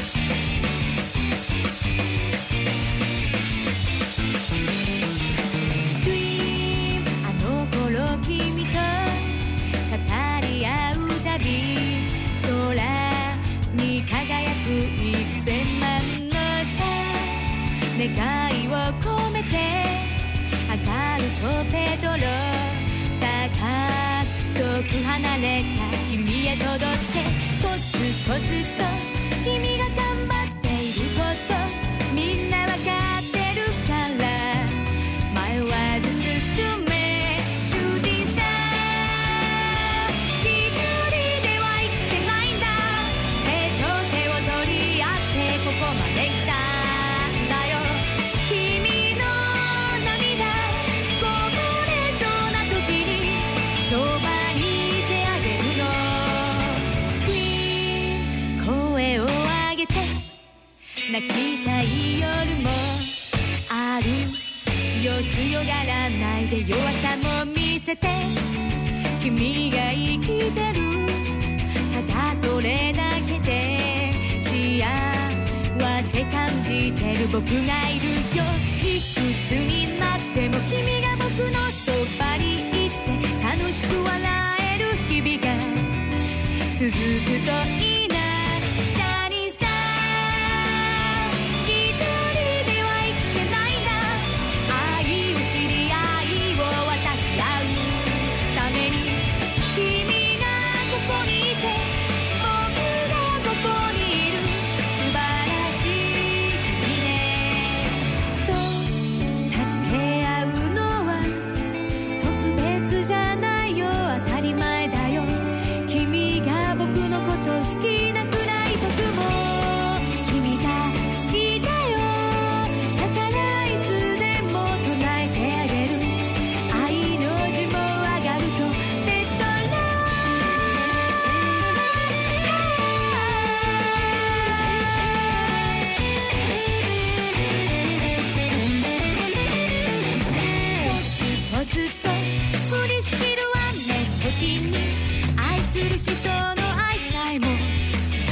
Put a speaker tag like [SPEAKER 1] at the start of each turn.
[SPEAKER 1] Dream あの頃君と語り合うたび空に輝く幾千万のさ願いを込めて上がるとペドロ高く離れた君へ届けコツコツと君が頑張っていることみんなわかってるから迷わず進め Shooting Star 一人では生きてないんだ手と手を取り合ってここまで来たんだよ君の涙こぼれそうな時にそばにいてあげるの Scream 声を上げて泣きたい夜もあるよ強がらないで弱さも見せて君が生きてるただそれだけで幸せ感じてる僕がいるよいくつになっても君が僕のそばにいて楽しく笑える日々が続くといいなシャニースター一人ではいけないんだ愛を知り愛を渡し合うために君がここにいて僕がここにいる素晴らしい君ねそう助け合うのは特別じゃないよ当たり前だよ君が僕のこと好きなくらい僕も君が好きだよだからいつでも唱えてあげる愛の字も上がるとベッドラもうずっと振りしきるわね時に愛する人の愛さえも